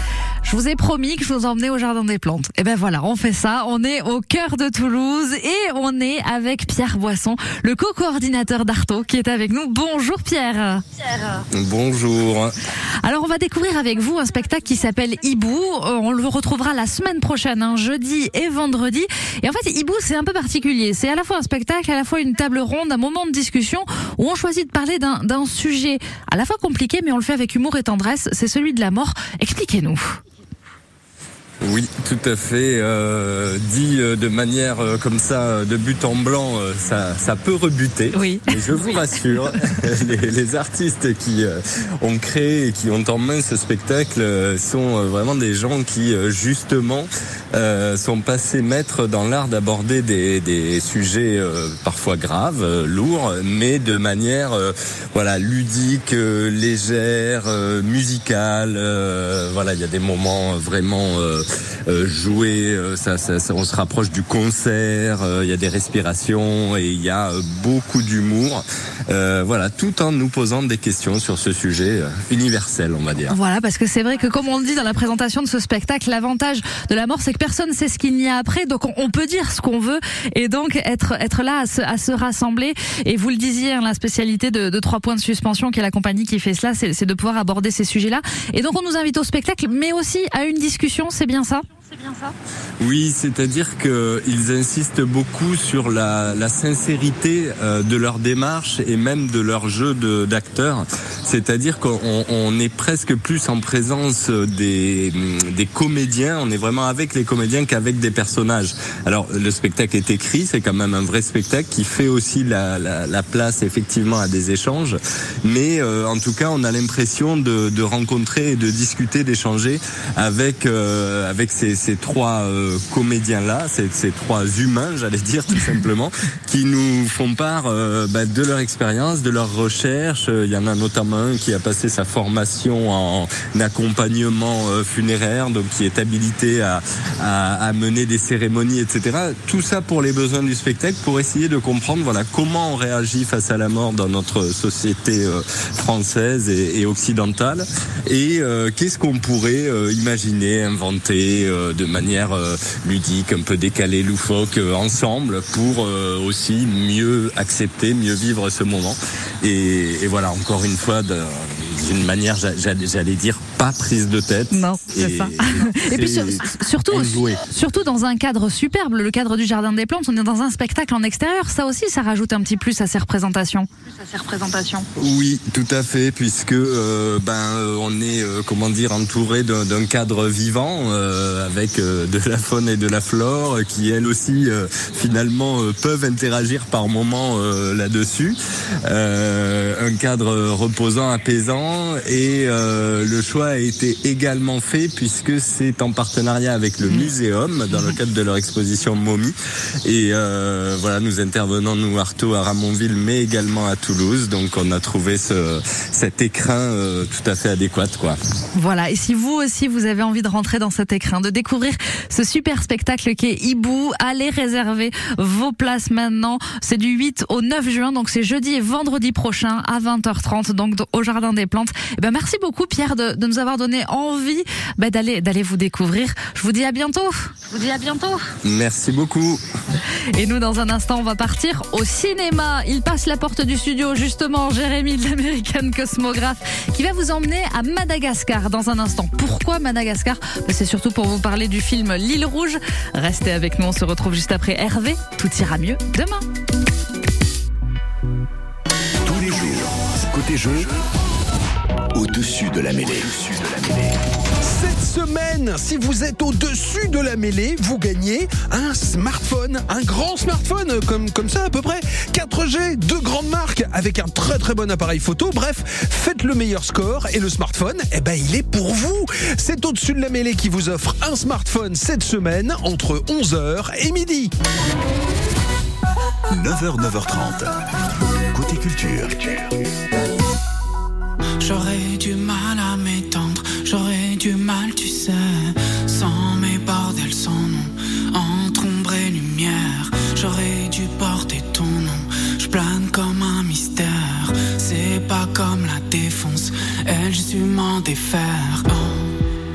Je vous ai promis que je vous emmenais au Jardin des Plantes. Et ben voilà, on fait ça. On est au cœur de Toulouse et on est avec Pierre Boisson, le co-coordinateur d'Arto, qui est avec nous. Bonjour Pierre. Bonjour. Alors on va découvrir avec vous un spectacle qui s'appelle Hibou. Euh, On le retrouvera la semaine prochaine, un jeudi et vendredi. Et en fait, Hibou, c'est un peu particulier. C'est à la fois un spectacle, à la fois une table ronde, un moment de discussion où on choisit de parler d'un sujet à la fois compliqué, mais on le fait avec humour et tendresse. C'est celui de la mort. Expliquez-nous. Oui, tout à fait. euh, dit euh, de manière euh, comme ça, de but en blanc, euh, ça, ça peut rebuter. Oui. Mais je vous rassure, les, les artistes qui euh, ont créé et qui ont en main ce spectacle euh, sont euh, vraiment des gens qui, euh, justement, euh, sont passés maîtres dans l'art d'aborder des, des sujets euh, parfois graves, euh, lourds, mais de manière euh, voilà ludique, euh, légère, euh, musicale. euh, voilà, il y a des moments vraiment euh, euh, joués. euh, ça, ça- ça- on se rapproche du concert. euh, Il y a des respirations et il y a beaucoup d'humour. Voilà, tout en nous posant des questions sur ce sujet universel, on va dire. Voilà, parce que c'est vrai que comme on le dit dans la présentation de ce spectacle, l'avantage de la mort, c'est que personne ne sait ce qu'il y a après, donc on, peut dire ce qu'on veut et donc être être là à se, à se rassembler. Et vous le disiez, hein, la spécialité de, de trois points de suspension, qui est la compagnie qui fait cela, c'est de pouvoir aborder ces sujets-là. Et donc on nous invite au spectacle, mais aussi à une discussion, c'est bien ça? C'est bien ça? Oui, c'est-à-dire qu'ils insistent beaucoup sur la, sincérité euh, de leur démarche et même de leur jeu d'acteurs. C'est-à-dire qu'on on est presque plus en présence des, comédiens, on est vraiment avec les comédiens qu'avec des personnages. Alors le spectacle est écrit, c'est quand même un vrai spectacle qui fait aussi la, la, la place effectivement à des échanges. Mais euh, en tout cas, on a l'impression de, de rencontrer et de discuter, d'échanger avec euh, avec ces, ces trois euh, comédiens-là, ces, ces trois humains, j'allais dire tout simplement, qui nous font part euh, bah, de leur expérience, de leur recherche. Euh, Il y en a notamment un qui a passé sa formation en accompagnement euh, funéraire, donc qui est habilité à, à, à mener des cérémonies, etc. Tout ça pour les besoins du spectacle, pour essayer de comprendre voilà comment on réagit face à la mort dans notre société euh, française et, et occidentale, et euh, qu'est-ce qu'on pourrait euh, imaginer, inventer euh, de manière euh, ludique, un peu décalée, loufoque, euh, ensemble, pour euh, aussi mieux accepter, mieux vivre ce moment. Et, voilà, encore une fois, d'une manière, j'a- j'allais j'allais dire, pas prise de tête. Non, c'est ça. Et puis sur- surtout, surtout dans un cadre superbe, le cadre du Jardin des Plantes, on est dans un spectacle en extérieur. Ça aussi, ça rajoute un petit plus à ces représentations. À ces représentations. Oui, tout à fait, puisque euh, ben euh, on est euh, comment dire entouré d'un cadre vivant euh, avec euh, de la faune et de la flore qui elles aussi euh, finalement euh, peuvent interagir par moments euh, là-dessus. Euh, un cadre reposant, apaisant et euh, le choix a été également fait puisque c'est en partenariat avec le muséum dans le cadre de leur exposition Momie et euh, voilà nous intervenons nous Artaud à Ramonville mais également à Toulouse donc on a trouvé ce, cet écrin euh, tout à fait adéquat quoi. Voilà. Et si vous aussi, vous avez envie de rentrer dans cet écrin, de découvrir ce super spectacle qui est Hibou, allez réserver vos places maintenant. C'est du 8 au 9 juin, donc c'est jeudi et vendredi prochain à 20h30, donc au Jardin des Plantes. Eh ben, merci beaucoup, Pierre, de, de nous avoir donné envie ben, d'aller, d'aller vous découvrir. Je vous dis à bientôt. Je vous dis à bientôt. Merci beaucoup. Et nous, dans un instant, on va partir au cinéma. Il passe la porte du studio, justement, Jérémy de l'American Cosmographe, qui va vous emmener à Madagascar dans un instant. Pourquoi Madagascar? Ben, C'est surtout pour vous parler du film L'île rouge. Restez avec nous, on se retrouve juste après Hervé. Tout ira mieux demain. Tous les jours, côté jeu, au-dessus de la mêlée. Cette semaine, si vous êtes au-dessus de la mêlée, vous gagnez un smartphone, un grand smartphone, comme, comme ça à peu près. 4G, deux grandes marques, avec un très très bon appareil photo. Bref, faites le meilleur score et le smartphone, eh ben, il est pour vous. C'est au-dessus de la mêlée qui vous offre un smartphone cette semaine entre 11h et midi. 9h, 9h30. Côté culture. J'aurais du mal à m'étendre, j'aurais du mal, tu sais, sans mes bordels, sans nom, entre ombre et lumière. J'aurais dû porter ton nom, je plane comme un mystère. C'est pas comme la défonce, elle, j'ai su m'en défaire. Oh.